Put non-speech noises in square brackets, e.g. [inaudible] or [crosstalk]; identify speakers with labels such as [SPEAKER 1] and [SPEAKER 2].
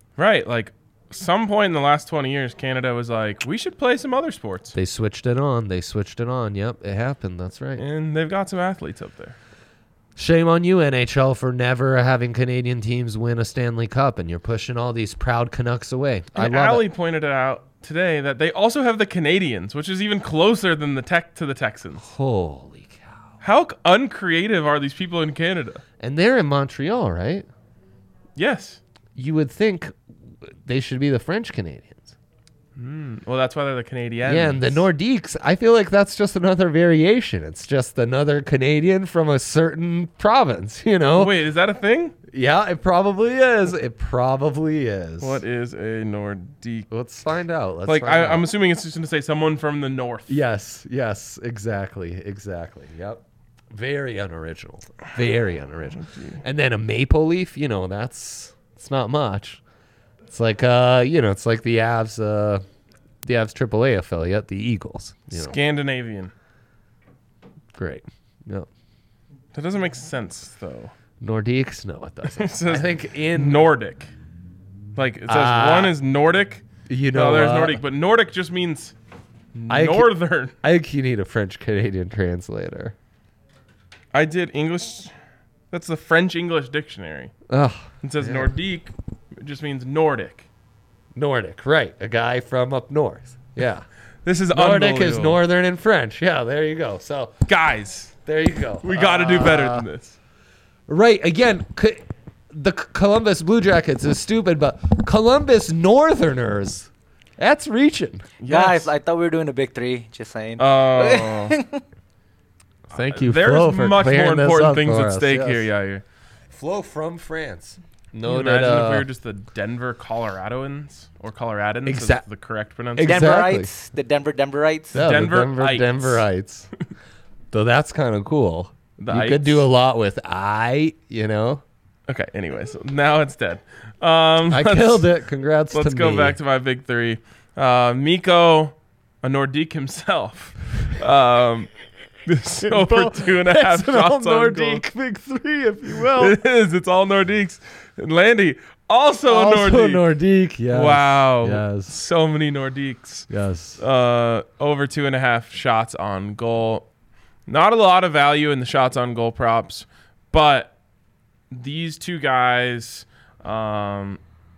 [SPEAKER 1] Right, like some point in the last 20 years, Canada was like, we should play some other sports,
[SPEAKER 2] They switched it on. They switched it on. Yep, it happened. That's right.
[SPEAKER 1] and they've got some athletes up there.
[SPEAKER 2] Shame on you, NHL, for never having Canadian teams win a Stanley Cup, and you're pushing all these proud Canucks away. I
[SPEAKER 1] And
[SPEAKER 2] love
[SPEAKER 1] Allie
[SPEAKER 2] it.
[SPEAKER 1] pointed it out today that they also have the Canadians, which is even closer than the Tech to the Texans.
[SPEAKER 2] Holy cow!
[SPEAKER 1] How c- uncreative are these people in Canada?
[SPEAKER 2] And they're in Montreal, right?
[SPEAKER 1] Yes.
[SPEAKER 2] You would think they should be the French Canadians.
[SPEAKER 1] Well, that's why they're the Canadians.
[SPEAKER 2] Yeah, and the Nordiques. I feel like that's just another variation. It's just another Canadian from a certain province. [laughs] You know?
[SPEAKER 1] Wait, is that a thing?
[SPEAKER 2] Yeah, it probably is. It probably is.
[SPEAKER 1] What is a Nordique?
[SPEAKER 2] Let's find out. Let's
[SPEAKER 1] Like
[SPEAKER 2] find
[SPEAKER 1] I,
[SPEAKER 2] out.
[SPEAKER 1] I'm assuming it's just going to say someone from the north.
[SPEAKER 2] Yes, yes, exactly, exactly. Yep. Very unoriginal. [sighs] Very unoriginal. And then a maple leaf, you know, that's it's not much. It's like uh, you know, it's like the Avs uh the Avs AAA affiliate, the Eagles. You know,
[SPEAKER 1] Scandinavian.
[SPEAKER 2] great. Yep.
[SPEAKER 1] That doesn't make sense though.
[SPEAKER 2] Nordiques? No, it [laughs] doesn't.
[SPEAKER 1] It says
[SPEAKER 2] I think in
[SPEAKER 1] Nordic. Like it says
[SPEAKER 2] Ah.
[SPEAKER 1] one is Nordic,
[SPEAKER 2] you
[SPEAKER 1] the
[SPEAKER 2] know
[SPEAKER 1] other is
[SPEAKER 2] uh,
[SPEAKER 1] Nordic, but Nordic just means
[SPEAKER 2] I ca-
[SPEAKER 1] northern.
[SPEAKER 2] I think you need a French Canadian translator.
[SPEAKER 1] I did English. That's the French English dictionary.
[SPEAKER 2] Ugh.
[SPEAKER 1] It says Nordique, it just means Nordic.
[SPEAKER 2] Nordic, right. A guy from up north. Yeah.
[SPEAKER 1] This is
[SPEAKER 2] Nordic is
[SPEAKER 1] unbelievable.
[SPEAKER 2] northern and French. Yeah, there you go. So
[SPEAKER 1] Guys,
[SPEAKER 2] there you go. Uh,
[SPEAKER 1] we got to do better than this.
[SPEAKER 2] Right. Again, c- the C- Columbus Blue Jackets is stupid, but Columbus Northerners, that's reaching.
[SPEAKER 1] Yes.
[SPEAKER 3] Guys, I thought we were doing the big three. Just saying.
[SPEAKER 2] Uh,
[SPEAKER 1] Oh.
[SPEAKER 2] Thank you,
[SPEAKER 1] There's much more important things at stake here, Yair.
[SPEAKER 2] Flo from France. uh,
[SPEAKER 1] Can
[SPEAKER 2] No,
[SPEAKER 1] you imagine if we were just the Denver Coloradoans or Coloradans is
[SPEAKER 2] Exact-
[SPEAKER 1] the correct pronunciation.
[SPEAKER 2] Exact- exactly.
[SPEAKER 3] Denverites, the Denver Denverites.
[SPEAKER 2] yeah,
[SPEAKER 1] Denver
[SPEAKER 2] the Denver
[SPEAKER 1] Ites.
[SPEAKER 2] Denverites. [laughs] Though that's kind of cool.
[SPEAKER 1] The
[SPEAKER 2] you
[SPEAKER 1] Ites.
[SPEAKER 2] could do a lot with I, you know.
[SPEAKER 1] Okay. Anyway, so now it's dead. Um,
[SPEAKER 2] I
[SPEAKER 1] [laughs] let's-
[SPEAKER 2] killed it. Congrats
[SPEAKER 1] Let's
[SPEAKER 2] to
[SPEAKER 1] go
[SPEAKER 2] me.
[SPEAKER 1] back to my big three. Uh, Miko, a Nordique himself. [laughs] Um, [laughs] so [laughs] over two
[SPEAKER 2] [laughs]
[SPEAKER 1] and a half shots on Nordique.
[SPEAKER 2] big three, if you will.
[SPEAKER 1] [laughs] It is. It's all Nordiques. And Landy, also, a
[SPEAKER 2] also
[SPEAKER 1] Nordique.
[SPEAKER 2] Nordique. Yes.
[SPEAKER 1] Wow.
[SPEAKER 2] Yes.
[SPEAKER 1] So many Nordiques.
[SPEAKER 2] Yes.
[SPEAKER 1] uh, over two and a half shots on goal. Not a lot of value in the shots on goal props, but these two guys um,